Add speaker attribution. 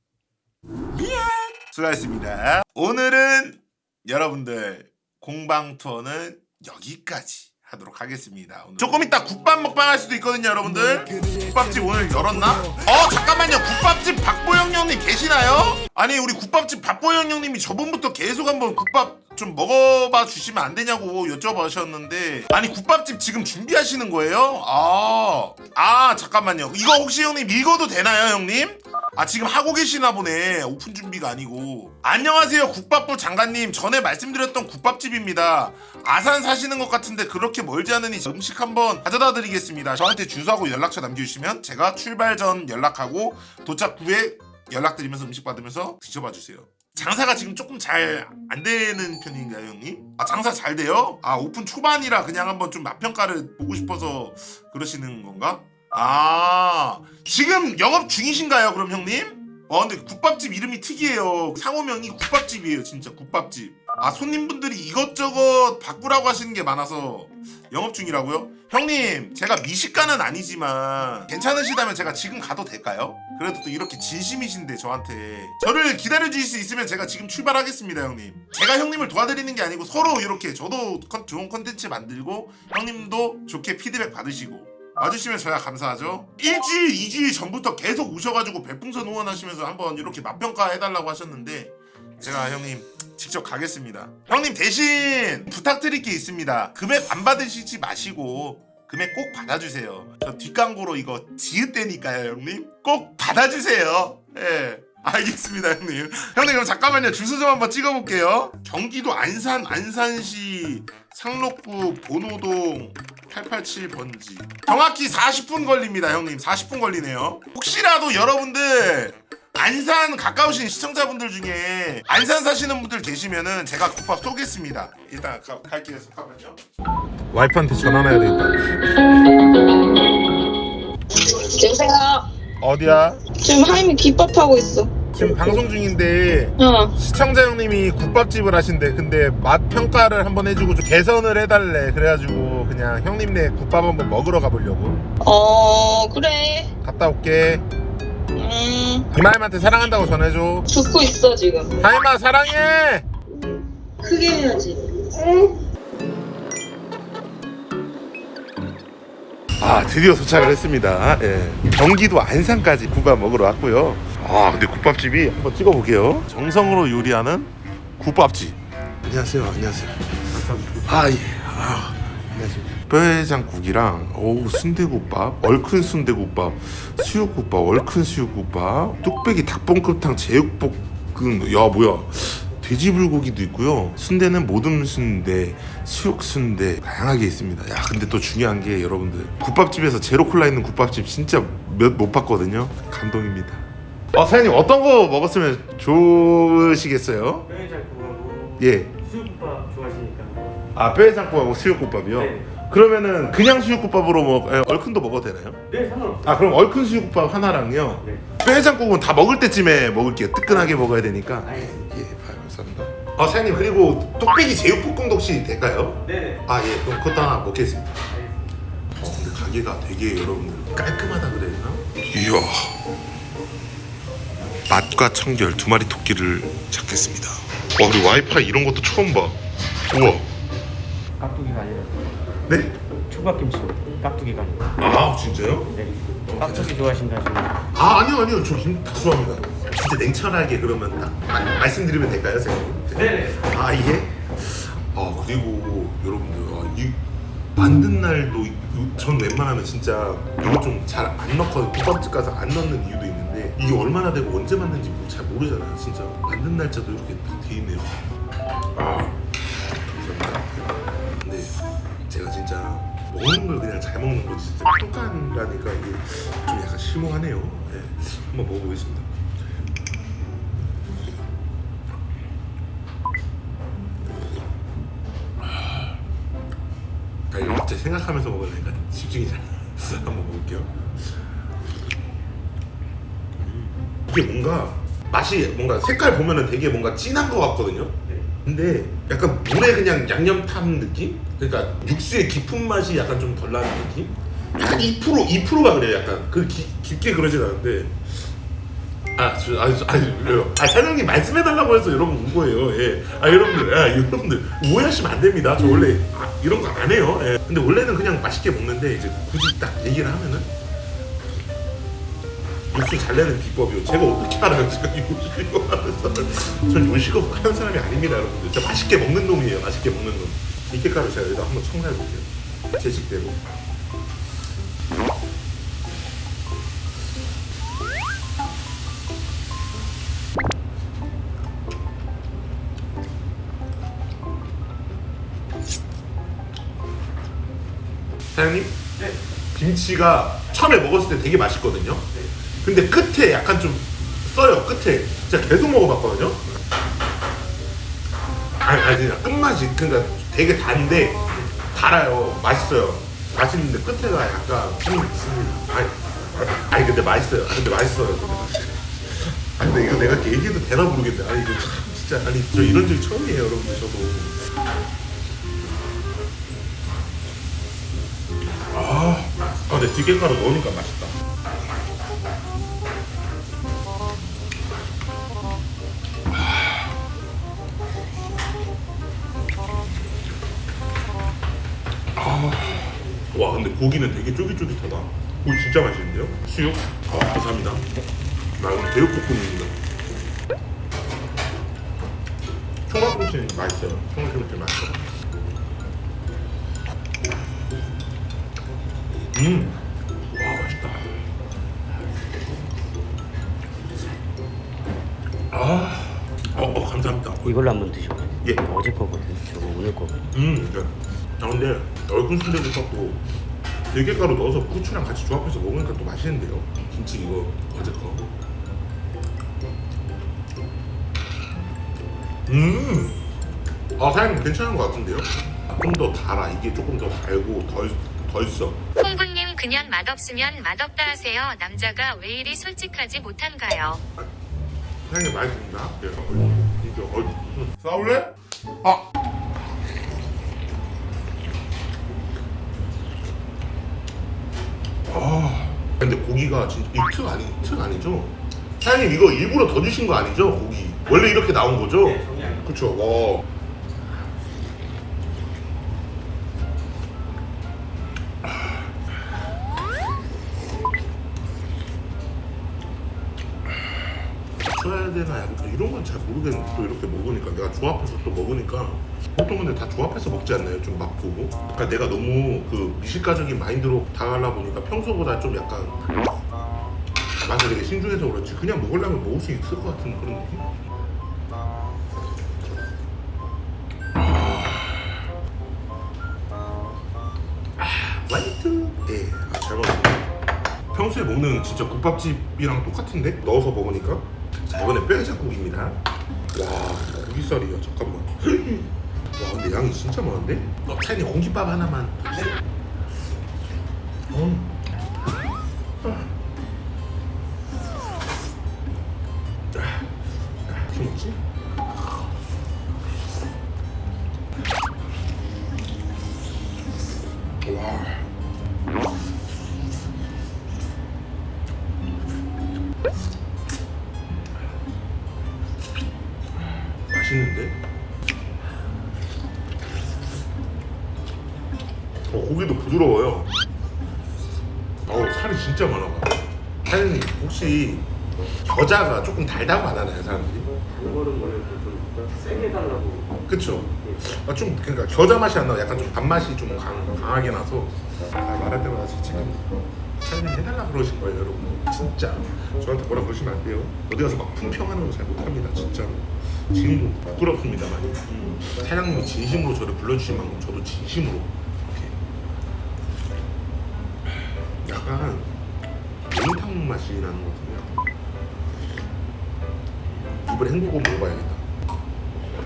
Speaker 1: 미안. 수고하셨습니다. 오늘은 여러분들 공방 투어는 여기까지 하도록 하겠습니다. 오늘. 조금 이따 국밥 먹방 할 수도 있거든요, 여러분들. 국밥집 오늘 열었나? 어, 잠깐만요. 국밥집 박보영 형님 계시나요? 아니, 우리 국밥집 박보영 형님이 저번부터 계속 한번 국밥 좀 먹어봐 주시면 안 되냐고 여쭤보셨는데 아니 국밥집 지금 준비하시는 거예요? 아, 아 잠깐만요. 이거 혹시 형님 읽어도 되나요, 형님? 아 지금 하고 계시나 보네 오픈 준비가 아니고 안녕하세요 국밥부 장관님 전에 말씀드렸던 국밥집입니다 아산 사시는 것 같은데 그렇게 멀지 않으니 음식 한번 가져다 드리겠습니다 저한테 주소하고 연락처 남겨주시면 제가 출발 전 연락하고 도착 후에 연락드리면서 음식 받으면서 드셔봐 주세요 장사가 지금 조금 잘 안 되는 편인가요 형님? 아 장사 잘 돼요? 아 오픈 초반이라 그냥 한번 좀 맛평가를 보고 싶어서 그러시는 건가? 아 지금 영업 중이신가요 그럼 형님? 어 근데 국밥집 이름이 특이해요 상호명이 국밥집이에요 진짜 국밥집 아 손님분들이 이것저것 바꾸라고 하시는 게 많아서 영업 중이라고요? 형님 제가 미식가는 아니지만 괜찮으시다면 제가 지금 가도 될까요? 그래도 또 이렇게 진심이신데 저한테 저를 기다려 주실 수 있으면 제가 지금 출발하겠습니다 형님 제가 형님을 도와드리는 게 아니고 서로 이렇게 저도 컨- 좋은 컨텐츠 만들고 형님도 좋게 피드백 받으시고 와주시면 저야 감사하죠. 일주일, 이주일 전부터 계속 오셔가지고 별풍선 후원하시면서 한번 이렇게 맛평가 해달라고 하셨는데 제가 형님 직접 가겠습니다. 형님 대신 부탁드릴 게 있습니다. 금액 안 받으시지 마시고 금액 꼭 받아주세요. 저 뒷광고로 이거 지읒대니까요, 형님. 꼭 받아주세요. 예. 알겠습니다, 형님. 형님 그럼 잠깐만요. 주소 좀 한번 찍어볼게요. 경기도 안산 안산시 상록구 본호동 887번지. 정확히 40분 걸립니다, 형님. 40분 걸리네요. 혹시라도 여러분들 안산 가까우신 시청자분들 중에 안산 사시는 분들 계시면은 제가 국밥 쏘겠습니다. 일단 가, 갈게요. 잠깐만요. 와이프한테 전화해야 되겠다.
Speaker 2: 여보세요.
Speaker 1: 어디야?
Speaker 2: 지금 하임이 기법하고 있어.
Speaker 1: 지금 방송 중인데
Speaker 2: 어.
Speaker 1: 시청자 형님이 국밥집을 하신대. 근데 맛 평가를 한번 해주고 좀 개선을 해달래. 그래가지고 그냥 형님네 국밥 한번 먹으러 가보려고.
Speaker 2: 어 그래.
Speaker 1: 갔다 올게.
Speaker 2: 음
Speaker 1: 이마임한테 사랑한다고 전해줘.
Speaker 2: 듣고 있어 지금.
Speaker 1: 하임아 사랑해.
Speaker 2: 크게 해야지.
Speaker 1: 아 드디어 도착을 했습니다. 예. 경기도 안산까지 국밥 먹으러 왔고요. 아 근데 국밥집이 한번 찍어볼게요. 정성으로 요리하는 국밥집. 안녕하세요. 안녕하세요. 아 예. 뼈해장국이랑 오 순대국밥, 얼큰 순대국밥, 수육국밥, 얼큰 수육국밥, 뚝배기 닭볶음탕 제육볶음. 야 뭐야? 돼지불고기도 있고요. 순대는 모듬 순대, 수육 순대 다양하게 있습니다. 야 근데 또 중요한 게 여러분들 국밥집에서 제로 콜라 있는 국밥집 진짜 몇 못 봤거든요. 감동입니다. 어 사장님 어떤 거 먹었으면 좋으시겠어요?
Speaker 3: 뼈해장국하고
Speaker 1: 예.
Speaker 3: 수육국밥 좋아하시니까
Speaker 1: 아 뼈해장국하고 수육국밥이요.
Speaker 3: 네.
Speaker 1: 그러면은 그냥 수육국밥으로 먹 예, 얼큰도 먹어도 되나요?
Speaker 3: 네 상관없어요
Speaker 1: 아 그럼 얼큰 수육국밥 하나랑요.
Speaker 3: 네
Speaker 1: 뼈해장국은 다 먹을 때쯤에 먹을게요. 뜨끈하게 먹어야 되니까.
Speaker 3: 알겠습니다
Speaker 1: 예, 감사합니다. 아 사장님 그리고 똑배기 제육볶음도 혹시 될까요?
Speaker 3: 네네
Speaker 1: 아 예, 그럼 그것도 하나 먹겠습니다.
Speaker 3: 알겠습니다
Speaker 1: 어, 근데 가게가 되게 여러분들 깔끔하다 그래야 되나? 이야. 맛과 청결 두 마리 토끼를 잡겠습니다. 와, 우리 와이파이 이런 것도 처음 봐. 우와.
Speaker 3: 깍두기가 아니라
Speaker 1: 네?
Speaker 3: 초밥김치 깍두기가 아니라
Speaker 1: 아, 진짜요?
Speaker 3: 네 깍두기 좋아하신다 하시면
Speaker 1: 아, 아니요, 아니요. 저 김 다 좋아합니다. 진짜 냉철하게 그러면 딱 마- 말씀드리면 될까요, 선생님?
Speaker 3: 네네
Speaker 1: 아, 예? 아, 그리고 여러분들, 아, 이 만든 날도 이- 전 웬만하면 진짜 이거 좀 잘 안 넣고 국밥집 가서 안 넣는 이유도 있는데 이게 얼마나 되고 언제 만든지 뭐잘 모르잖아요 진짜 만든 날짜도 이렇게 딱 돼 있네요 아 먹는 거지. 진짜 평가라니까 이게 좀 약간 심오하네요. 네, 한번 먹어보겠습니다. 아, 이거 갑자기 생각하면서 먹으려니까 집중이 잘 한번 먹을게요. 음, 이게 뭔가 맛이 뭔가 색깔 보면은 되게 뭔가 진한 것 같거든요?
Speaker 3: 네.
Speaker 1: 근데 약간 물에 그냥 양념 탄 느낌? 그러니까 육수의 깊은 맛이 약간 좀 덜 나는 느낌? 약간 2% 2%가 그래요 약간 그 기- 깊게 그러진 않은데 아, 저, 아, 저, 아니, 왜요? 아, 사장님 말씀해달라고 해서 여러분 온 거예요. 예. 아, 여러분들, 아, 여러분들 오해하시면 안 됩니다. 저 원래 아, 이런 거 안 해요. 예. 근데 원래는 그냥 맛있게 먹는데 이제 굳이 딱 얘기를 하면은 육수 잘 내는 비법이요. 제가 어떻게 알아요? 제가 요식업 하는 사람. 전 요식업 하는 사람이 아닙니다, 여러분들. 저 맛있게 먹는 놈이에요. 맛있게 먹는 놈. 이케가루 제가 여기다 한번 청소해 볼게요. 제 식대로. 사장님? 김치가 처음에 먹었을 때 되게 맛있거든요. 근데 끝에 약간 좀 써요. 끝에 진짜 계속 먹어봤거든요. 아니 아니 끝맛이 그러니까 되게 단데 달아요. 맛있어요. 맛있는데 끝에가 약간 좀 아니 아니 근데 맛있어요. 근데 맛있어요. 아니 근데 이거 내가 얘기해도 되나 모르겠네. 아니 이거 참 진짜 아니 저 이런 적이 처음이에요, 여러분들 저도. 아, 아 근데 들깨가루 넣으니까 맛있다. 수육? 아, 감사합니다. 나 오늘 제육볶음입니다. 총각김치는 맛있어요. 총각김치 맛있어. 음, 와 맛있다. 아, 어, 어 감사합니다.
Speaker 3: 이걸로 한번 드셔보세요.
Speaker 1: 예.
Speaker 3: 어제 거거든요. 저거 오늘 거거든요.
Speaker 1: 음, 네. 아 근데 얼큰 순대도 또 들깨가루 넣어서 후추랑 같이 조합해서 먹으니까 또 맛있는데요. 김치 이거 어제 거. 음, 아 사장님 괜찮은 것 같은데요? 좀더 달아. 이게 조금 더 달고 덜, 덜 써.
Speaker 4: 홍구님 그냥 맛없으면 맛없다 하세요. 남자가 왜 이리 솔직하지 못한가요?
Speaker 1: 사장님 맛있습니다. 예. 이제 얼 싸울래? 아. 아. 근데 고기가 진짜 이특 아니 특 아니죠? 사장님 이거 일부러 더 주신 거 아니죠? 고기 원래 이렇게 나온 거죠?
Speaker 3: 네.
Speaker 1: 그쵸. 와. 써야 되나 약간 이런 건 잘 모르겠는데 또 이렇게 먹으니까 내가 조합해서 또 먹으니까 보통 근데 다 조합해서 먹지 않나요? 좀 맛보고 그러니까 내가 너무 그 미식가적인 마인드로 당하려 보니까 평소보다 좀 약간 맛을 되게 신중해서 그렇지 그냥 먹으려면 먹을 수 있을 것 같은 그런 느낌? 화이트 예, 아, 잘 먹었습니다. 평소에 먹는 진짜 국밥집이랑 똑같은데 넣어서 먹으니까 자 이번에 뼈해장국입니다. 와 고기살이야 잠깐만. 양이 진짜 많은데? 어, 차이니 공깃밥 하나만. 어. 먹지? 와. 맛있는데? 고기도 부드러워요. 어우, 살이 진짜 많아. 사장님, 혹시 겨자가 조금 달다고 안 하나요, 사람들이?
Speaker 3: 이거는 원래 좀 세게 달라고.
Speaker 1: 그쵸? 아, 좀, 그러니까 겨자 맛이 안 나고 약간 좀 단맛이 좀 강, 강하게 나서 아, 말할 때마다 지금 사장님 해달라 그러신 거예요, 여러분. 진짜. 저한테 뭐라 그러시면 안 돼요. 어디 가서 막 품평하는 거 잘 못합니다, 진짜로. 진심으로 부끄럽습니다, 많이. 사장님이 진심으로 저를 불러주신 만큼 저도 진심으로 맛이 나는 것 같은데요. 이번에 행복은 먹어봐야겠다.